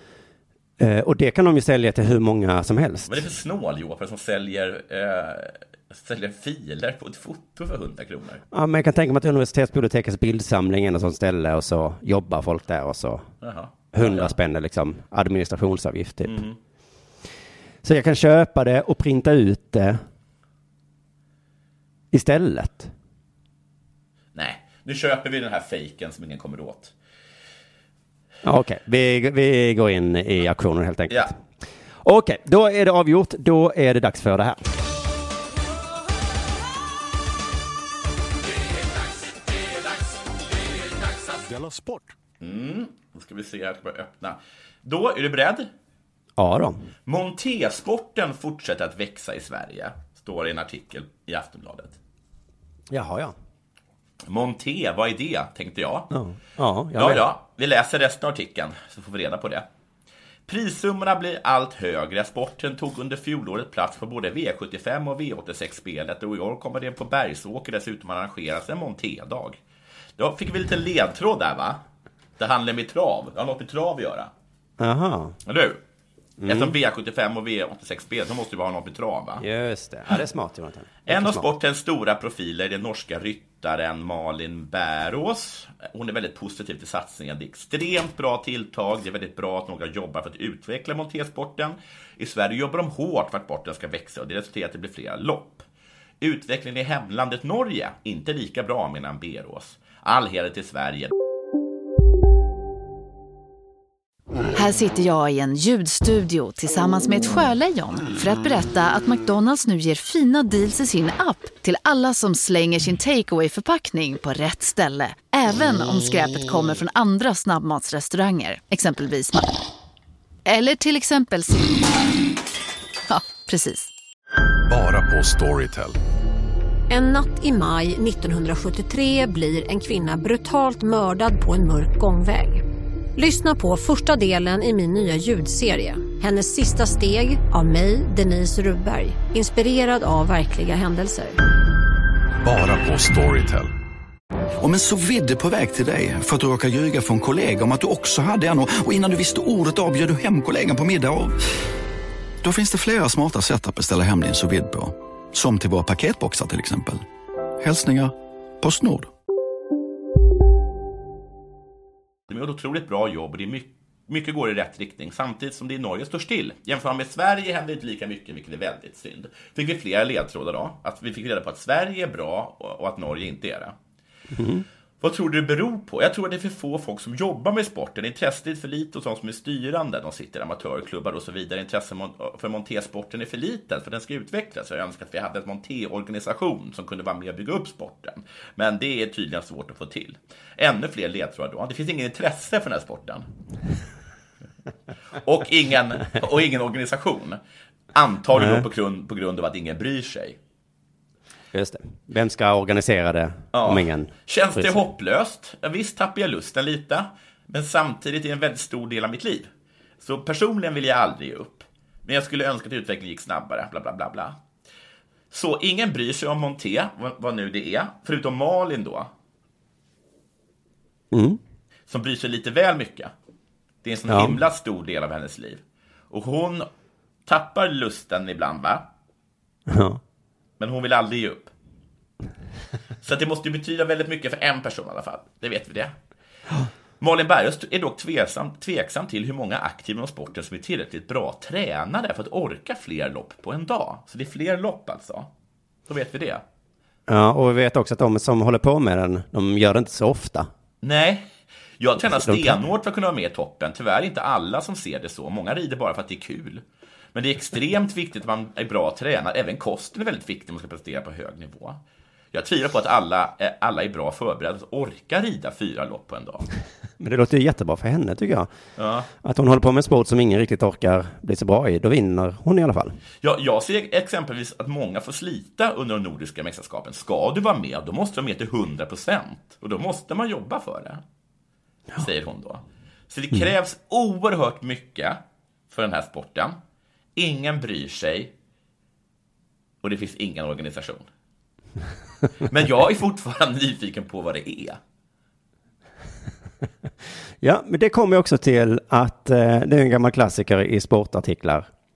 Eh, och det kan de ju sälja till hur många som helst. Vad är det för snåljåpar som säljer, eh, säljer filer på ett foto för 100 kronor? Ja, men jag kan tänka mig att universitetsbibliotekets bildsamling är något sånt ställe och så jobbar folk där och så Jaha. 100 spänn är liksom administrationsavgift typ. Mm. Så jag kan köpa det och printa ut det istället. Nej, nu köper vi den här fejken som ingen kommer åt. Ja, Okej, vi, vi går in i auktionen helt enkelt. Ja. Okej, då är det avgjort. Då är det dags för det här. Della Sport. Mm. Då ska vi se här, jag ska bara öppna. Då, är du beredd? Ja då. Montésporten fortsätter att växa i Sverige, står det i en artikel i Aftonbladet. Jaha, ja. Monté, vad är det, tänkte jag. Ja, ja, jag Ja, ja, vi läser resten av artikeln så får vi reda på det. Prissummorna blir allt högre. Sporten tog under fjolåret plats på både V75 och V86-spelet och i år kommer det på Bergsåker dessutom arrangeras en montédag. Då fick vi lite ledtråd där va? Det handlar med trav. Det har något med trav att göra. Jaha. Eller hur? Mm. Eftersom V75 och V86-spel, så måste det vara något med trav va? Just det. Ja, det är smart Jonathan. En av smart. sportens stora profiler är den norska ryttaren Malin Bärås. Hon är väldigt positiv till satsningen. Det är extremt bra tilltag. Det är väldigt bra att några jobbar för att utveckla montersporten. I Sverige jobbar de hårt för att sporten ska växa och det resulterar i att det blir flera lopp. Utvecklingen i hemlandet Norge, inte lika bra menar Bärås. All heder till Sverige. Här sitter jag i en ljudstudio tillsammans med ett sjölejon för att berätta att McDonalds nu ger fina deals i sin app till alla som slänger sin takeaway förpackning på rätt ställe. Även om skräpet kommer från andra snabbmatsrestauranger, exempelvis Eller till exempel Ja, precis. Bara på Storytel. En natt i maj 1973 blir en kvinna brutalt mördad på en mörk gångväg. Lyssna på första delen i min nya ljudserie. Hennes sista steg av mig, Denise Rubberg. Inspirerad av verkliga händelser. Bara på Storytel. Om en så vidde på väg till dig för att du råkar ljuga från kollega om att du också hade en och och innan du visste ordet av bjöd du hem kollegan på middag och... Då finns det flera smarta sätt att beställa hem din sous vide på. Som till våra paketboxar till exempel. Hälsningar Postnord. De gör ett otroligt bra jobb och det är mycket mycket går i rätt riktning, samtidigt som det i Norge står still. Jämfört med Sverige händer inte lika mycket, vilket är väldigt synd. Fick vi flera ledtrådar då, att vi fick reda på att Sverige är bra och och att Norge inte är det. Vad tror du det beror på? Jag tror att det är för få folk som jobbar med sporten. Intresset är för lite hos de som är styrande. De sitter i amatörklubbar och så vidare. Intresset för montésporten är för litet, för den ska utvecklas. Jag önskar att vi hade en montéorganisation som kunde vara med och bygga upp sporten. Men det är tydligen svårt att få till. Ännu fler ledtrådar då. Det finns ingen intresse för den här sporten. Och ingen, och ingen organisation. Antagligen på grund, på grund av att ingen bryr sig. Just det. Vem ska organisera det om ingen Känns det hopplöst? Ja, visst tappar jag lusten lite, men samtidigt är det en väldigt stor del av mitt liv. Så personligen vill jag aldrig ge upp. Men jag skulle önska att utvecklingen gick snabbare, bla bla bla bla. Så ingen bryr sig om Monté, vad, vad nu det är, förutom Malin då, Mm. som bryr sig lite väl mycket. Det är en sån Ja. himla stor del av hennes liv. Och hon tappar lusten ibland, va? Ja. Men hon vill aldrig ge upp. Så det måste ju betyda väldigt mycket för en person i alla fall. Det vet vi det. Malin Bergöst är dock tveksam, tveksam till hur många aktiva inom sporten som är tillräckligt bra tränade för att orka fler lopp på en dag. Så det är fler lopp alltså. Då vet vi det. ja, och vi vet också att de som håller på med den, de gör det inte så ofta. Nej, jag tränar stenhårt för att kunna vara med i toppen. Tyvärr inte alla som ser det så. Många rider bara för att det är kul. Men det är extremt viktigt att man är bra tränad. Även kosten är väldigt viktig om man ska prestera på hög nivå. Jag tvivlar på att alla, alla är bra förberedda och orkar rida fyra lopp på en dag. Men det låter ju jättebra för henne tycker jag. Ja. Att hon håller på med en sport som ingen riktigt orkar bli så bra i. Då vinner hon i alla fall. Jag, jag ser exempelvis att många får slita under de nordiska mästerskapen. Ska du vara med, då måste du vara med till 100 procent. Och då måste man jobba för det. Säger hon då. Så det krävs oerhört mycket för den här sporten. Ingen bryr sig. Och det finns ingen organisation. Men jag är fortfarande nyfiken på vad det är. Ja, men det kommer också till att eh, det är en gammal klassiker i sportartiklar.